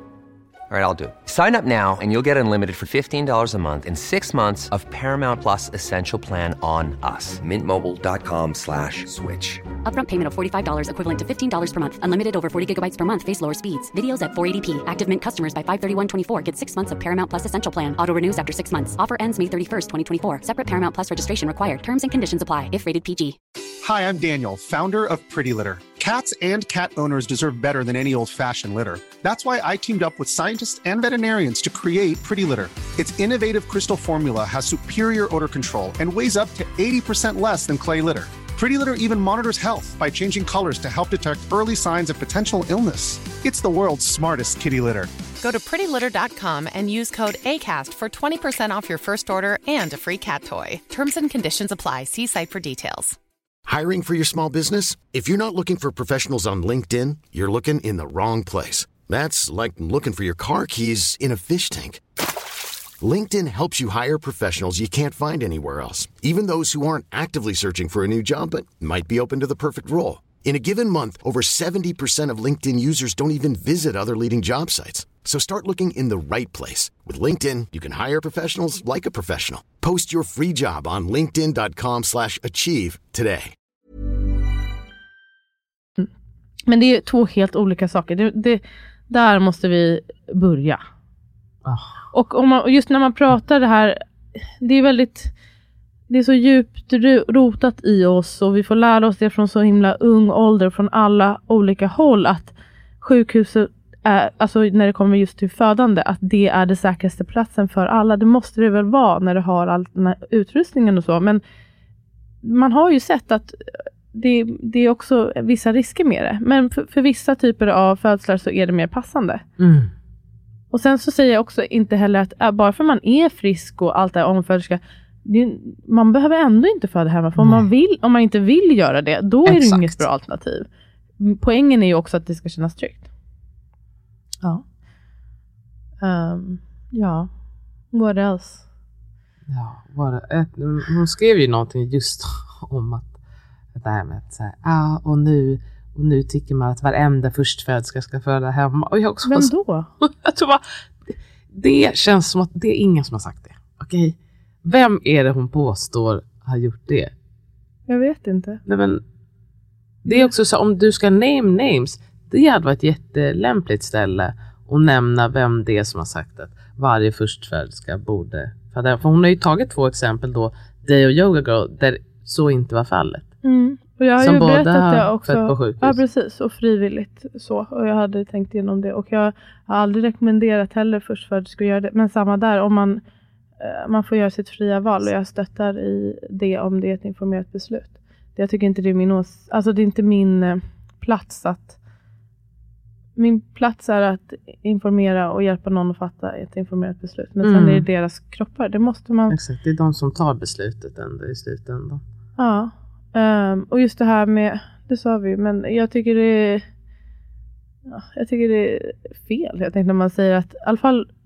All right, I'll do. Sign up now and you'll get unlimited for $15 a month in six months of Paramount Plus Essential Plan on us. Mintmobile.com slash switch. Upfront payment of $45 equivalent to $15 per month. Unlimited over 40 gigabytes per month. Face lower speeds. Videos at 480p. Active Mint customers by 531.24 get six months of Paramount Plus Essential Plan. Auto renews after six months. Offer ends May 31st, 2024. Separate Paramount Plus registration required. Terms and conditions apply if rated PG. Hi, I'm Daniel, founder of Pretty Litter. Cats and cat owners deserve better than any old-fashioned litter. That's why I teamed up with scientists and veterinarians to create Pretty Litter. Its innovative crystal formula has superior odor control and weighs up to 80% less than clay litter. Pretty Litter even monitors health by changing colors to help detect early signs of potential illness. It's the world's smartest kitty litter. Go to prettylitter.com and use code ACAST for 20% off your first order and a free cat toy. Terms and conditions apply. See site for details. Hiring for your small business? If you're not looking for professionals on LinkedIn, you're looking in the wrong place. That's like looking for your car keys in a fish tank. LinkedIn helps you hire professionals you can't find anywhere else, even those who aren't actively searching for a new job but might be open to the perfect role. In a given month, over 70% of LinkedIn users don't even visit other leading job sites. So start looking in the right place. With LinkedIn, you can hire professionals like a professional. Post your free job on linkedin.com slash achieve today. Men det är två helt olika saker. Det, det, där måste vi börja. Oh. Och om man, just när man pratar det här, det är väldigt, det är så djupt rotat i oss och vi får lära oss det från så himla ung ålder från alla olika håll att sjukhuset är, alltså när det kommer just till födande, att det är det säkraste platsen för alla. Det måste det väl vara när du har all den här utrustningen och så, men man har ju sett att det, det, är också vissa risker med det. Men för, för vissa typer av födslar så är det mer passande. Mm. Och sen så säger jag också inte heller att äh, bara för man är frisk och allt är omföderska, man behöver ändå inte föda hemma. För om man, vill, om man inte vill göra det, då är Exakt. det inget bra alternativ. Poängen är ju också att det ska kännas tryggt. Ja. Um, ja. What else? Ja, what, hon skrev ju någonting just om att det här med att säga, ah, och nu och nu tycker man att varenda förstföderska ska föda hemma. Och jag också Vem då? jag tror bara, det känns som att det är ingen som har sagt det. Okej, okay? vem är det hon påstår har gjort det? Jag vet inte. Nej, men det är också så om du ska name names, det hade varit ett jättelämpligt ställe att nämna vem det är som har sagt att varje förstföderska borde föda. För hon har ju tagit två exempel då, dig och Yoga Girl, där så inte var fallet. Mm. Och jag har som ju berättat det också. Fött på sjukhus. Ja, precis. Och frivilligt så. Och jag hade tänkt igenom det. Och jag har aldrig rekommenderat heller först för att göra det. Men samma där, om man, eh, man får göra sitt fria val och jag stöttar i det om det är ett informerat beslut. Jag tycker inte det är min ås alltså det är inte min eh, plats att min plats är att informera och hjälpa någon att fatta ett informerat beslut. Men mm. sen är det deras kroppar. Det måste man... Exakt, det är de som tar beslutet ändå i slutändan. Ja, um, och just det här med, det sa vi men jag tycker det är ja, jag tycker det är fel. Jag tänkte när man säger att, i alla fall